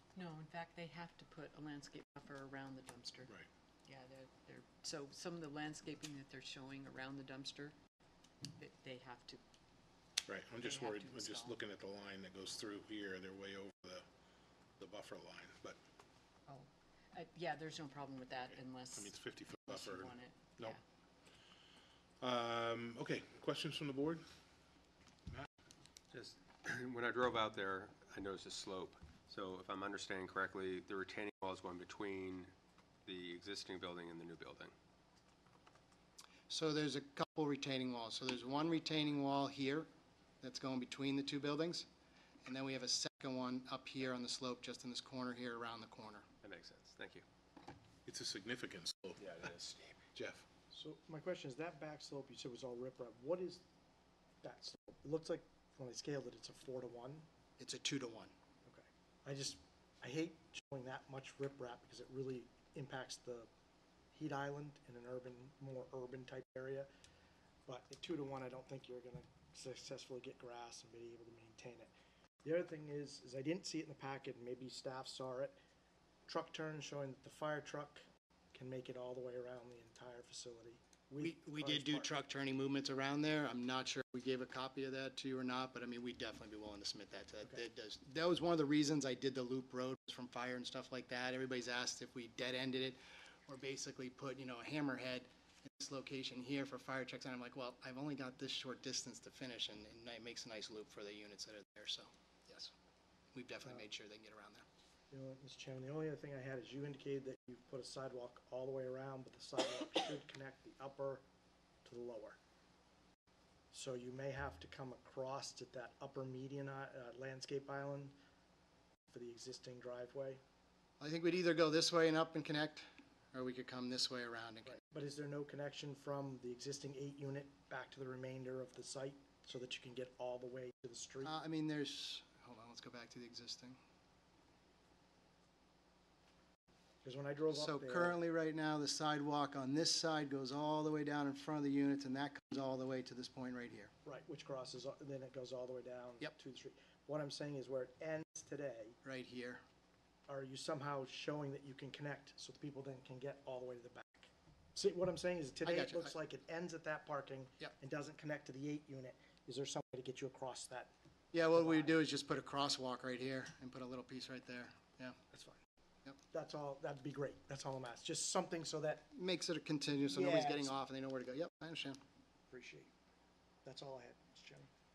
No, in fact, they have to put a landscape buffer around the dumpster. Right. Yeah, they're, they're, so some of the landscaping that they're showing around the dumpster, that they have to, Right, I'm just They have worried, to I'm just install. looking at the line that goes through here, they're way over the, the buffer line, but, oh, uh, yeah, there's no problem with that unless, I mean, it's fifty foot unless you buffer. want it. No. Yeah. Um, okay, questions from the board? Just, when I drove out there, I noticed a slope. So if I'm understanding correctly, the retaining wall is going between the existing building and the new building. So there's a couple retaining walls. So there's one retaining wall here that's going between the two buildings, and then we have a second one up here on the slope, just in this corner here, around the corner. That makes sense. Thank you. It's a significant slope. Yeah, it is. Jeff? So my question is, that back slope you said was all riprap, what is that slope? It looks like, when I scaled it, it's a four to one. It's a two to one. Okay. I just, I hate showing that much riprap because it really impacts the heat island in an urban, more urban type area. But at two to one, I don't think you're gonna successfully get grass and be able to maintain it. The other thing is, is I didn't see it in the packet, and maybe staff saw it. Truck turn showing that the fire truck can make it all the way around the entire facility. with We, we cars did do parked. truck turning movements around there. I'm not sure if we gave a copy of that to you or not, but I mean, we'd definitely be willing to submit that. to- that- That does, that was one of the reasons I did the loop road was from fire and stuff like that. Everybody's asked if we dead-ended it or basically put, you know, a hammerhead in this location here for fire checks. And I'm like, well, I've only got this short distance to finish and, and it makes a nice loop for the units that are there. So, yes, we've definitely made sure they can get around there. You know, Mr. Chairman, the only other thing I had is you indicated that you've put a sidewalk all the way around, but the sidewalk should connect the upper to the lower. So you may have to come across at that upper median i- uh, landscape island for the existing driveway. I think we'd either go this way and up and connect, or we could come this way around and connect. But is there no connection from the existing eight unit back to the remainder of the site so that you can get all the way to the street? Uh, I mean, there's, hold on, let's go back to the existing. Because when I drove up So there- currently, right now, the sidewalk on this side goes all the way down in front of the units, and that comes all the way to this point right here. Right, which crosses, a- then it goes all the way down Yep. to the street. What I'm saying is where it ends today, Right here. are you somehow showing that you can connect so the people then can get all the way to the back? See, what I'm saying is today it gotcha. looks I- like it ends at that parking Yep. and doesn't connect to the eight unit. Is there some way to get you across that? Yeah, what we would do is just put a crosswalk right here and put a little piece right there. Yeah. That's fine. Yep. That's all, that'd be great. That's all I'm asking. Just something so that, Makes it a continuous, so nobody's Yeah, getting it's- off and they know where to go. Yep, I understand. appreciate. That's all I had, Mr. Chairman.